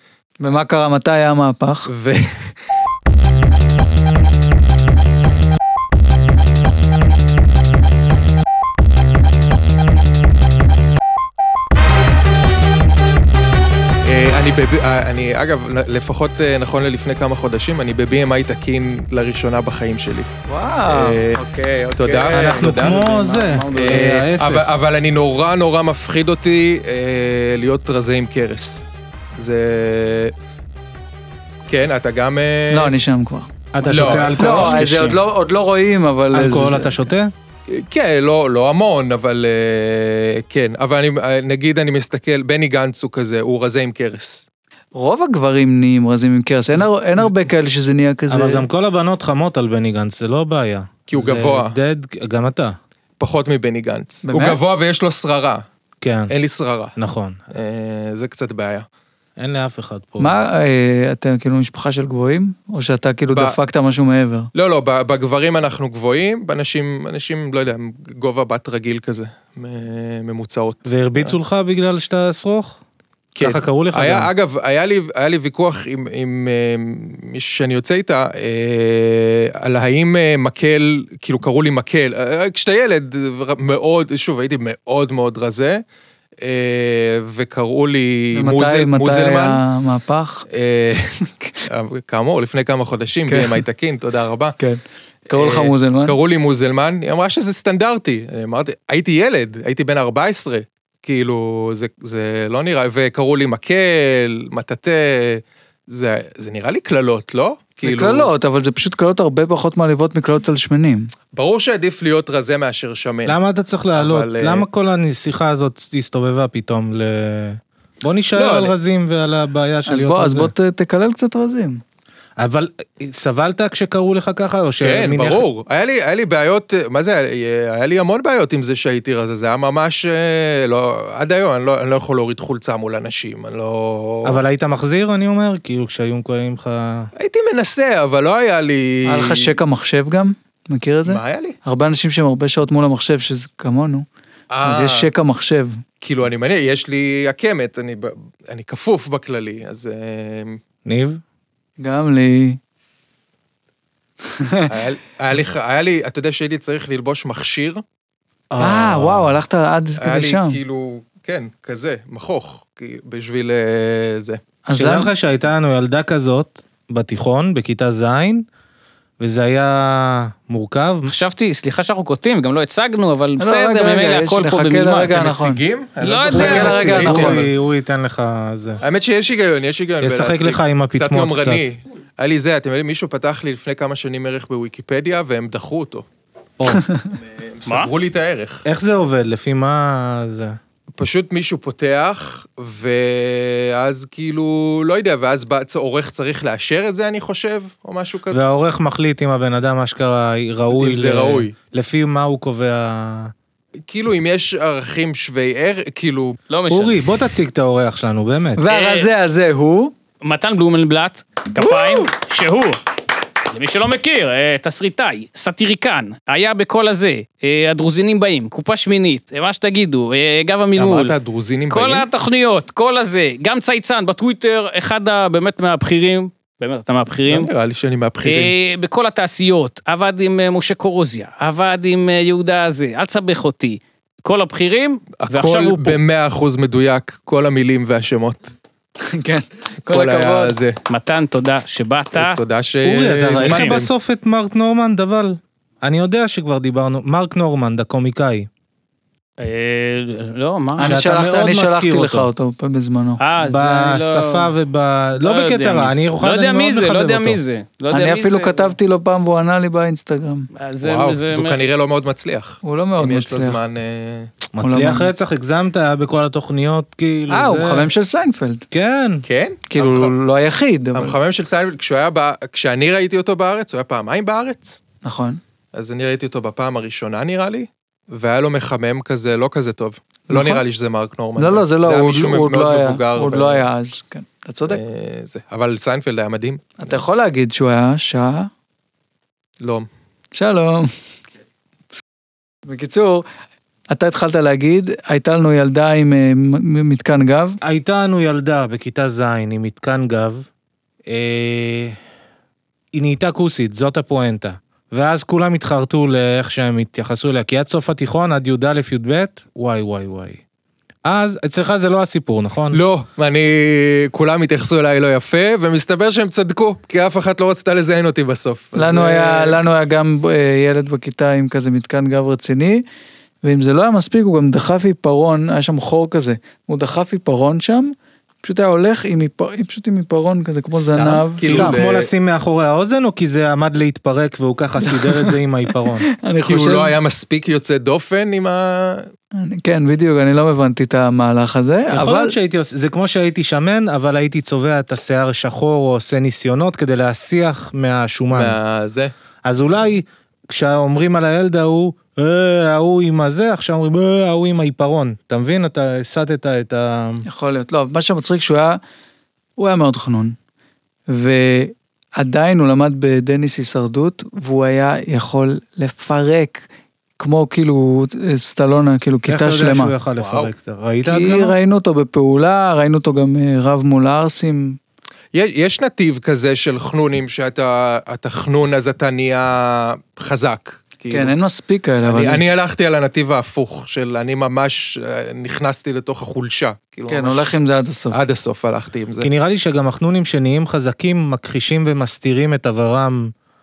ומה קרה? מתי היה המהפך? ו... אה, אני, בב... אה, אני, אגב, לפחות אה, נכון ללפני כמה חודשים, אני ב-BMI תקין לראשונה בחיים שלי. וואו. אה, אוקיי, אוקיי. תודה, אנחנו תודה. כמו זה. אה, ההפך. אבל, אבל אני נורא נורא מפחיד אותי אה, להיות רזה עם קרס. זה... כן, אתה גם... אה, לא, אני שם כבר. אתה לא. שותה אלכוהול? לא, קשה. זה עוד לא- עוד לא רואים, אבל... אלכוהול זה- אתה שותה? כן, לא, לא המון, אבל אה, כן. אבל אני, אה, נגיד אני מסתכל, בני גנץ הוא כזה, הוא רזה עם קרס. רוב הגברים נהיים רזים עם קרס, אין הר- אין הרבה כאלה שזה נהיה כזה... אבל גם כל הבנות חמות על בני גנץ, זה לא בעיה. כי הוא זה גבוה. dead- גם אתה. פחות מבני גנץ. באמת? הוא גבוה ויש לו שררה. כן, אין לי שררה. נכון. אה, זה קצת בעיה. אין לאף אחד פה. מה, אה, אתם כאילו משפחה של גבוהים? או שאתה כאילו ב- דפקת משהו מעבר? לא, לא, ב- בגברים אנחנו גבוהים, בנשים, אנשים, לא יודע, גובה בת רגיל כזה, מ- ממוצעות. אה. והרביצו לך בגלל שאתה שרוך? כן. ככה קראו לך היה, גם. אגב, היה לי, היה לי ויכוח עם, עם אה, מישהו שאני יוצא איתה, אה, על האם אה, מקל, כאילו קראו לי מקל. אה, כשאתה ילד, אה, מאוד, שוב, הייתי מאוד מאוד רזה, אה, וקראו לי ומתי- מוזל, מתי מוזלמן. היה המהפך? אה, כאמור, לפני כמה חודשים, כן. BMI תקין, תודה רבה. כן. קראו לך אה, מוזלמן? קראו לי מוזלמן, היא אמרה שזה סטנדרטי. אני אמרתי, הייתי ילד, הייתי בן 14, כאילו, זה, זה לא נראה, וקראו לי מקל, מטאטא, זה, זה נראה לי קללות, לא? זה קללות, אבל זה פשוט קללות הרבה פחות מעליבות מקללות על שמנים. ברור שעדיף להיות רזה מאשר שמן. למה אתה צריך לעלות? אה. אבל, אה, למה כל השיחה הזאת הסתובבה פתאום ל... בוא לא, נשאר על אני- רזים ועל הבעיה של אז להיות בוא, אז רזה. בוא ת- תקלל קצת רזים. אבל אה, סבלת כשקראו לך ככה? או כן, שמניח- ברור. היה לי, היה לי בעיות, אה, מה זה, היה היה לי המון בעיות עם זה שהייתי רזה, זה היה ממש, אה, לא, עד היום, אני לא, אני לא יכול להוריד חולצה מול אנשים, אני לא... אבל היית מחזיר, אני אומר? כאילו, כשהיו קוראים לך... הייתי מנסה, אבל לא היה לי... היה לך שקע מחשב גם? מכיר את זה? מה היה לי? הרבה אנשים שהם הרבה שעות מול המחשב, שזה כמונו, אז אה. יש שקע מחשב. כאילו, אני מניח, יש לי עקמת, אני, ב- אני כפוף בכללי, אז אה, ניב? גם לי. היה, לי- היה, לי, היה לי, אתה יודע שהייתי צריך ללבוש מכשיר, אה, וואו, הלכת עד היה כדי לי שם. כאילו, כן, כזה, מכוך, כי- בשביל אה, זה. אז שתדע למה- לך שהייתה לנו ילדה כזאת בתיכון, בכיתה ז', וזה היה מורכב. חשבתי, סליחה שאנחנו קוטעים, גם לא הצגנו, אבל לא, בסדר, רגע, רגע, ממילא יש- הכל פה נחכה במימד. לרגע. אתם נכון. מציגים? אני לא זוכר יודע, אם רגע, מציגים. נכון. אורי- אורי ייתן לך זה. האמת שיש היגיון, יש היגיון ישחק לך עם קצת הפטמות יומרני. היה לי זה, אתם יודעים, מישהו פתח לי לפני כמה שנים ערך בוויקיפדיה, והם דחו אותו. או, הם סגרו לי את הערך. איך זה עובד? לפי מה זה? פשוט מישהו פותח, ואז כאילו, לא יודע, ואז בא- צ- עורך צריך לאשר את זה, אני חושב, או משהו כזה. והעורך מחליט אם הבן אדם אשכרה ראוי. אם זה ל- ראוי. לפי מה הוא קובע... כאילו, אם יש ערכים שווי ערך, כאילו, לא משנה. אורי, בוא תציג את האורח שלנו, באמת. אה. והרזה הזה הוא? מתן בלומנבלט, כפיים, שהוא, למי שלא מכיר, אה, תסריטאי, סטיריקן, היה בכל הזה, אה, הדרוזינים באים, קופה שמינית, אה, מה שתגידו, אה, גב המילמול. אמרת הדרוזינים כל באים? התוכניות, כל הזה, גם צייצן בטוויטר, אחד ה- באמת מהבכירים, באמת אתה לא מהבכירים, נראה לי שאני מהבכירים. אה, בכל התעשיות, עבד עם אה, משה קורוזיה, עבד עם אה, יהודה הזה, אל תסבך אותי, כל הבכירים, ועכשיו הכל הוא פה. במאה אחוז מדויק, כל המילים והשמות. כן. כל כל הכבוד. הזה. מתן, תודה שבאת. אה, תודה ש... אורי, אה, אתה ראית הזמנתם. בסוף את מרק נורמן, אבל... אני יודע שכבר דיברנו, מרק נורמנד, הקומיקאי. אה, לא, מה? אני שאתה שלחת- מאוד אני מזכיר שלחתי אותו. לך אותו פעם בזמנו. אה, אז אני לא- בשפה וב... לא יודע בקטע מי רע, זה. אני לא יכול, יודע אני מי מאוד זה, לא מחבב יודע אותו. מי זה. לא יודע אני מי אפילו זה. כתבתי לו פעם והוא ענה לי באינסטגרם. אז זה- וואו, זה- זה כנראה לא מאוד מצליח. הוא לא מאוד אם יש לו מצליח. זמן... אה, מצליח הוא לא- רצח, הגזמת, היה בכל התוכניות, כאילו אה, הוא זה- חמם של סיינפלד. כן. כן? כאילו, המח- הוא לא היחיד, אבל... המחמם של סיינפלד, כשהוא היה בא- כשאני ראיתי אותו בארץ, הוא היה פעמיים בארץ. נכון. אז אני ראיתי אותו בפעם הראשונה נראה לי, והיה לו מחמם כזה, לא כזה טוב. לא נכון. נראה לי שזה מרק נורמן. לא, לא, זה לא, היה הוא עוד- מישהו הוא עוד מאוד לא היה, מבוגר הוא עוד ו- לא היה אז, כן. אתה צודק. אה, זה. אבל סיינפלד היה מדהים. אתה יכול להגיד שהוא היה שעה לא. שלום. בקיצור, אתה התחלת להגיד, הייתה לנו ילדה עם אה, מ- מ- מתקן גב, הייתה לנו ילדה בכיתה ז' עם מתקן גב, אה, היא נהייתה כוסית, זאת הפואנטה. ואז כולם התחרטו לאיך שהם התייחסו אליה, כי עד סוף התיכון, עד י"א-י"ב, וואי וואי וואי. אז אצלך זה לא הסיפור, נכון? לא, אני... כולם התייחסו אליי לא יפה, ומסתבר שהם צדקו, כי אף אחת לא רצתה לזיין אותי בסוף. אז, לנו אה, היה, לנו היה גם אה, ילד בכיתה עם כזה מתקן גב רציני, ואם זה לא היה מספיק, הוא גם דחף עיפרון, היה שם חור כזה, הוא דחף עיפרון שם, פשוט היה הולך עם עיפרון, פשוט עם עיפרון כזה כמו סתם? זנב, כאילו, סתם, כאילו ב- כמו לשים מאחורי האוזן, או כי זה עמד להתפרק והוא ככה סידר את זה עם העיפרון? אני כי הוא חושב, לא היה מספיק יוצא דופן עם ה... אני- כן בדיוק, אני לא הבנתי את המהלך הזה, יכול אבל להיות שהייתי עושה, זה כמו שהייתי שמן, אבל הייתי צובע את השיער שחור או עושה ניסיונות כדי להסיח מהשומן. מה... זה. אז אולי כשאומרים על הילד ההוא, "אה, ההוא עם הזה, עכשיו אומרים, "אה, ההוא עם העיפרון. אתה מבין? אתה הסטת את ה... יכול להיות, לא, מה שמצחיק שהוא היה, הוא היה מאוד חנון. ועדיין הוא למד בדניס הישרדות, והוא היה יכול לפרק, כמו כאילו אה, סטלונה, כאילו איך אתה כיתה יודע שהוא שלמה. יכל וואו. לפרק? ראית עד כי כמה? ראינו אותו בפעולה, ראינו אותו גם אה, רב מול ערסים. יש, יש נתיב כזה של חנונים, שאתה אתה חנון אז אתה נהיה חזק. כאילו. כן, אין מספיק כאלה, אבל... אני, אני הלכתי על הנתיב ההפוך, של אני ממש אה, נכנסתי לתוך החולשה. כאילו כן, ממש הולך עם זה עד הסוף. עד הסוף הלכתי עם זה. כי נראה לי שגם החנונים שנהיים חזקים מכחישים ומסתירים את עברם.